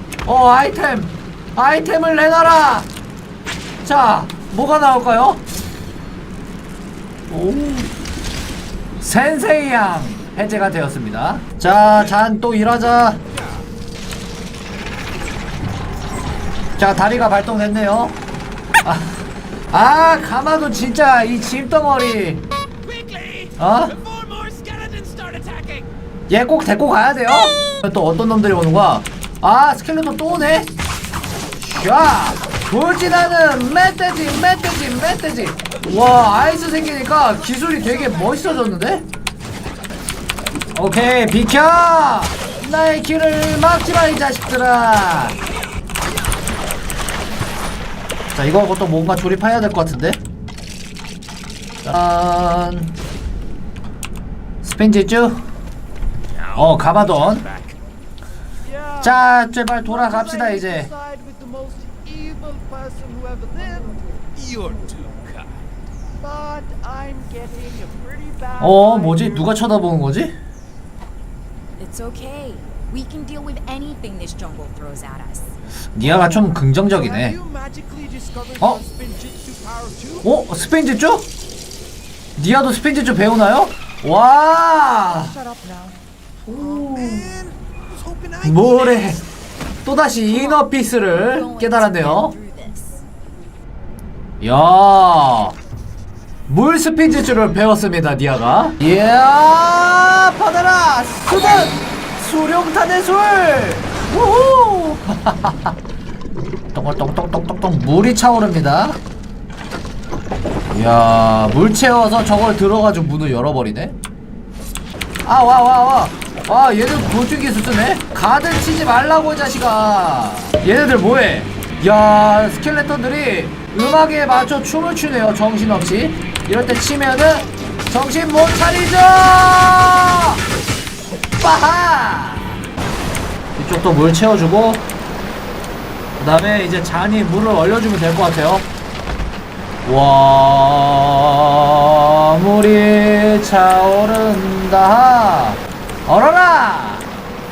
어, 아이템 아이템을 내놔라! 자 뭐가 나올까요? 오. 센세이양 해제가 되었습니다. 자 잔 또 일하자. 자 다리가 발동됐네요. 아, 아 가마도 진짜 이 짐덩어리! 어? Before more skeletons start attacking! 얘꼭 데리고 가야 돼요. 또 어떤 놈들이 오는 거야? 아 스켈레톤 또 오네 야 돌진하는 멧돼지 멧돼지 멧돼지. 와 아이스 생기니까 기술이 되게 멋있어졌는데? 오케이 비켜! 나의 길을 막지마 이 자식들아! 자 이거 또 뭔가 조립해야 될 것 같은데? 짠. 스핀지쭈 어 가마돈. 자 제발 돌아갑시다 이제 Side with the most evil person who ever lived, You're too kind. but I'm getting a pretty bad. 어 뭐지. 누가 쳐다보는 거지? It's okay. We can deal with anything this jungle throws at us. 니아가 좀 Have 긍정적이네 you magically discovered Oh. your spinjitzu 어? 스페인 질주? 니아도 스페인 질주 배우나요? 와 Man, I was hoping I 뭐래 또다시 이너피스를 깨달았네요. 야, 물 질주를 배웠습니다, 니아가. 이야, 받아라! 수단! 수룡탄의 술! 우후! 똥똥똥똥똥똥 물이 차오릅니다. 이야, 물 채워서 저걸 들어가지고 문을 열어버리네? 아, 와, 와, 와. 와, 얘들 도주기수 쓰네? 가드 치지 말라고, 이 자식아. 얘네들 뭐해? 야, 스켈레톤들이 음악에 맞춰 춤을 추네요, 정신없이. 이럴 때 치면은 정신 못 차리죠! 빠하! 이쪽도 물 채워주고, 그 다음에 이제 잔이 물을 얼려주면 될 것 같아요. 와 물이 차오른다 얼어라